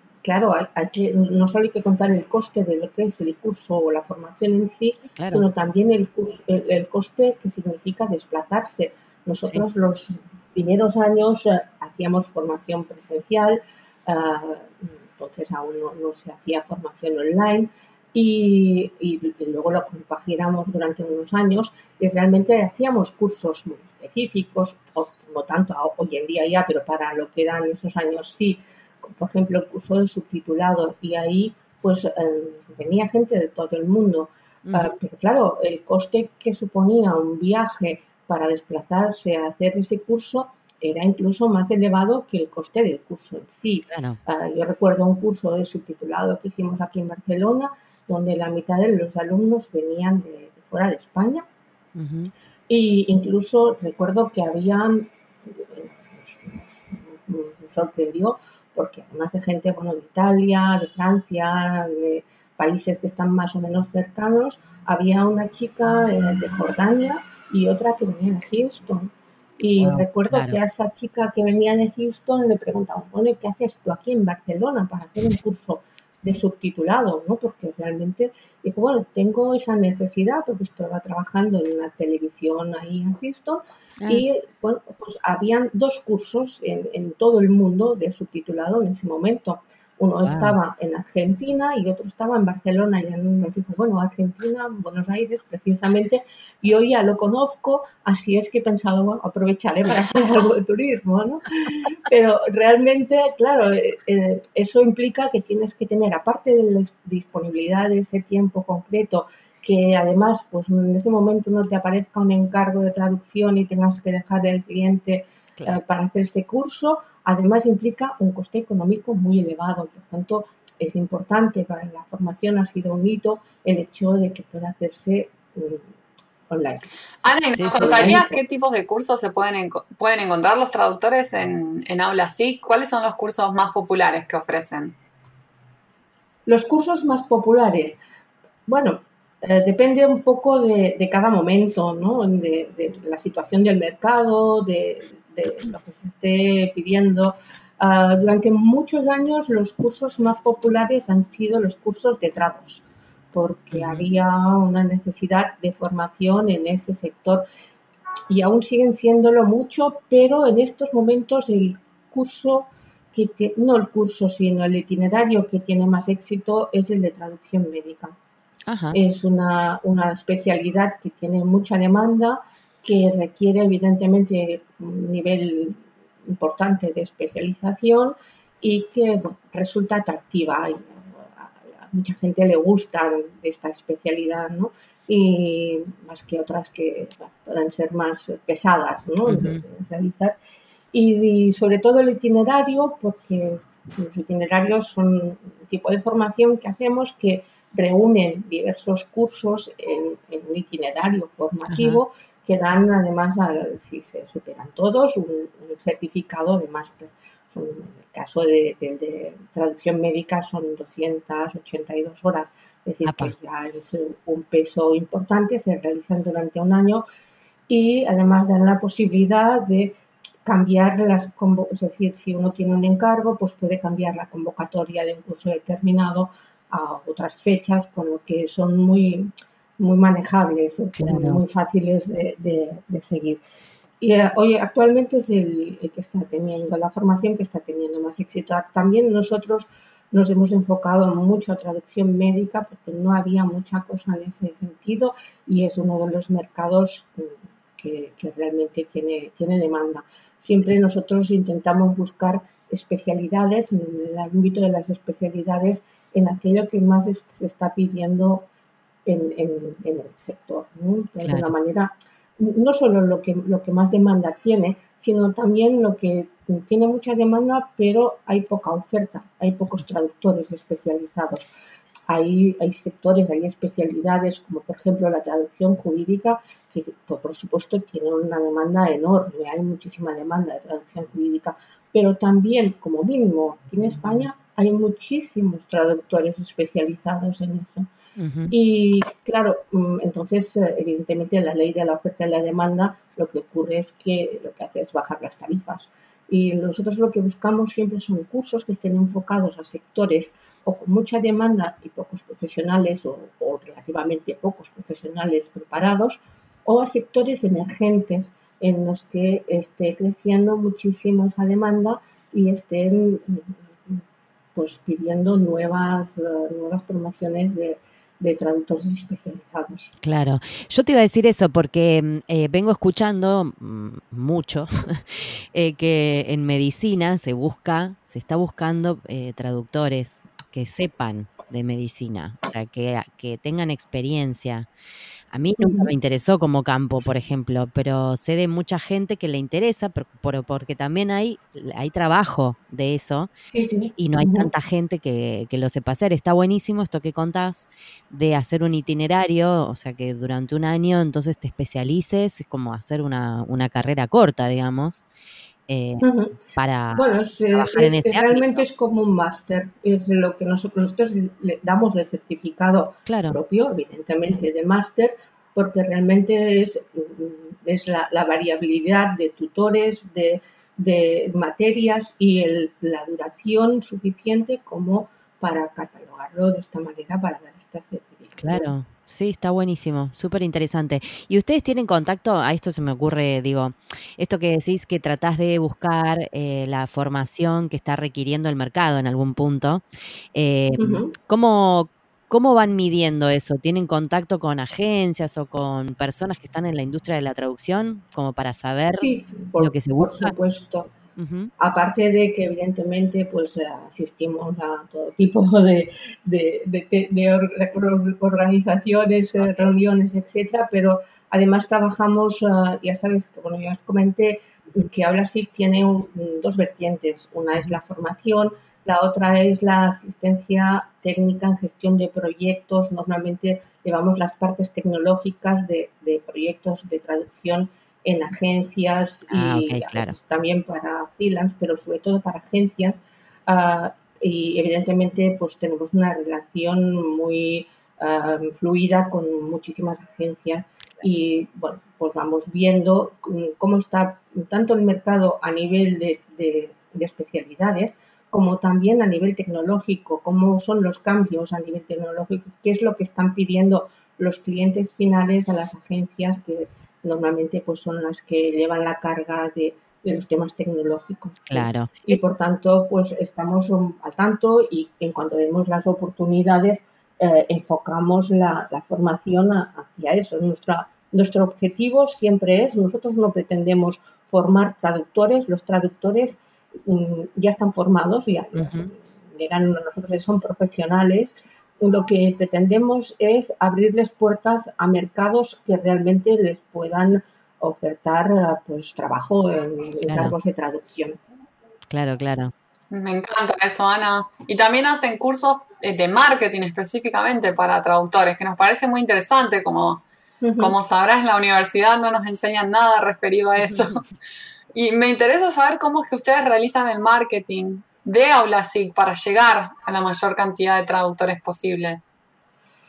claro, hay, que, no solo hay que contar el coste de lo que es el curso o la formación en sí, sino también el, el, coste que significa desplazarse. Nosotros los primeros años eh, hacíamos formación presencial, entonces aún no, se hacía formación online y, luego lo compaginamos durante unos años y realmente hacíamos cursos muy específicos, no tanto hoy en día ya, pero para lo que eran esos años sí, por ejemplo el curso de subtitulado y ahí pues eh, venía gente de todo el mundo. Ah, pero claro, el coste que suponía un viaje para desplazarse a hacer ese curso era incluso más elevado que el coste del curso en sí. Ah, yo recuerdo un curso de subtitulado que hicimos aquí en Barcelona, donde la mitad de los alumnos venían de, fuera de España. Y incluso recuerdo que habían, me sorprendió, porque además de gente bueno, de Italia, de Francia, de países que están más o menos cercanos, había una chica eh, de Jordania y otra que venía de Houston. Y recuerdo que a esa chica que venía de Houston le preguntamos, bueno, ¿qué haces tú aquí en Barcelona para hacer un curso de subtitulado? ¿no? Porque realmente dijo, bueno, tengo esa necesidad porque estaba trabajando en una televisión ahí en Houston ah. y bueno, pues habían dos cursos en, en todo el mundo de subtitulado en ese momento. Uno estaba en Argentina y otro estaba en Barcelona. Y nos dijo, bueno, Argentina, Buenos Aires, precisamente. Y hoy ya lo conozco, así es que he pensado, bueno, aprovecharé para hacer algo de turismo, ¿no? Pero realmente, claro, eh, eh, eso implica que tienes que tener, aparte de la disponibilidad de ese tiempo concreto, que además, pues en ese momento no te aparezca un encargo de traducción y tengas que dejar el cliente eh, para hacer ese curso, además implica un coste económico muy elevado. Por tanto, es importante para la formación, ha sido un hito el hecho de que pueda hacerse mm, online. Ana, ¿nos contarías qué tipos de cursos se pueden, pueden encontrar los traductores en, en Aula SIC? ¿Cuáles son los cursos más populares que ofrecen? Los cursos más populares. Bueno, eh, depende un poco de, cada momento, ¿no? de, la situación del mercado, de, de lo que se esté pidiendo. Ah, durante muchos años los cursos más populares han sido los cursos de tratos, porque había una necesidad de formación en ese sector y aún siguen siéndolo mucho, pero en estos momentos el curso que no el curso, sino el itinerario que tiene más éxito es el de traducción médica. Es una, una especialidad que tiene mucha demanda que requiere evidentemente un nivel importante de especialización y que resulta atractiva. A mucha gente le gusta esta especialidad, ¿no? Y más que otras que puedan ser más pesadas, ¿no? realizar. Y, sobre todo el itinerario, porque los itinerarios son un tipo de formación que hacemos que reúnen diversos cursos en, un itinerario formativo que dan además, si se superan todos, un, certificado de máster. en el caso de, traducción médica son 282 horas, es decir, que ya es un peso importante, se realizan durante un año y además dan la posibilidad de cambiar las, es decir, si uno tiene un encargo, pues puede cambiar la convocatoria de un curso determinado a otras fechas, con lo que son muy, muy manejables, muy fáciles de, seguir. Y eh, hoy actualmente es el, que está teniendo la formación que está teniendo más éxito. También nosotros nos hemos enfocado mucho a traducción médica porque no había mucha cosa en ese sentido y es uno de los mercados que, que realmente tiene, tiene demanda. Siempre nosotros intentamos buscar especialidades en el ámbito de las especialidades en aquello que más se está pidiendo en, el sector. De alguna manera, no solo lo que, lo que más demanda tiene, sino también lo que tiene mucha demanda, pero hay poca oferta, hay pocos traductores especializados. hay, hay sectores, hay especialidades, como por ejemplo la traducción jurídica, que por supuesto tiene una demanda enorme, hay muchísima demanda de traducción jurídica, pero también, como mínimo, aquí en España hay muchísimos traductores especializados en eso. Y claro, mm, entonces, eh, evidentemente, la ley de la oferta y la demanda lo que ocurre es que lo que hace es bajar las tarifas. Y nosotros lo que buscamos siempre son cursos que estén enfocados a sectores o con mucha demanda y pocos profesionales o, relativamente pocos profesionales preparados o a sectores emergentes en los que esté creciendo muchísimo esa demanda y estén pues pidiendo nuevas, nuevas promociones de, traductores especializados. Claro, yo te iba a decir eso porque mm, eh, vengo escuchando mm, mucho eh, que en medicina se busca, se está buscando eh, traductores que sepan de medicina, o sea, que, que tengan experiencia. A mí nunca me interesó como campo, por ejemplo, pero sé de mucha gente que le interesa, porque también hay, hay trabajo de eso y no hay tanta gente que, lo sepa hacer. Está buenísimo esto que contás de hacer un itinerario, o sea, que durante un año entonces te especialices, es como hacer una, una carrera corta, digamos. Eh, para bueno, es, este realmente es como un máster, es lo que nosotros, le damos de certificado propio, evidentemente de máster, porque realmente es, es la, variabilidad de tutores, de, de materias y el, la duración suficiente como para catalogarlo de esta manera para dar esta certificación. Claro, Sí, está buenísimo, súper interesante. ¿Y ustedes tienen contacto? A esto se me ocurre, digo, esto que decís que tratás de buscar eh, la formación que está requiriendo el mercado en algún punto. Eh, ¿cómo, van midiendo eso? ¿Tienen contacto con agencias o con personas que están en la industria de la traducción como para saber lo que se busca? Por supuesto. Aparte de que evidentemente pues asistimos a todo tipo de, organizaciones, eh, reuniones, etcétera, pero además trabajamos, ah, ya sabes, bueno, ya os comenté que ahora sí tiene dos vertientes. Una es la formación, la otra es la asistencia técnica en gestión de proyectos. Normalmente llevamos las partes tecnológicas de proyectos de traducción en agencias ah, y también para freelance, pero sobre todo para agencias. Ah, y evidentemente pues tenemos una relación muy ah, fluida con muchísimas agencias y bueno, pues vamos viendo cómo está tanto el mercado a nivel de, de especialidades como también a nivel tecnológico, cómo son los cambios a nivel tecnológico, qué es lo que están pidiendo los clientes finales a las agencias que normalmente pues son las que llevan la carga de, los temas tecnológicos. Claro. Y por tanto, pues estamos al tanto y en cuanto vemos las oportunidades, eh, enfocamos la, formación hacia eso. Nuestra, nuestro objetivo siempre es, nosotros no pretendemos formar traductores, los traductores mm, ya están formados, ya, llegan nosotros, son profesionales lo que pretendemos es abrirles puertas a mercados que realmente les puedan ofertar pues trabajo en, cargos de traducción. Claro, claro. Me encanta eso, Ana. Y también hacen cursos eh, de marketing específicamente para traductores, que nos parece muy interesante, como, como sabrás, en la universidad no nos enseñan nada referido a eso. Y me interesa saber cómo es que ustedes realizan el marketing de AulaSIG para llegar a la mayor cantidad de traductores posibles?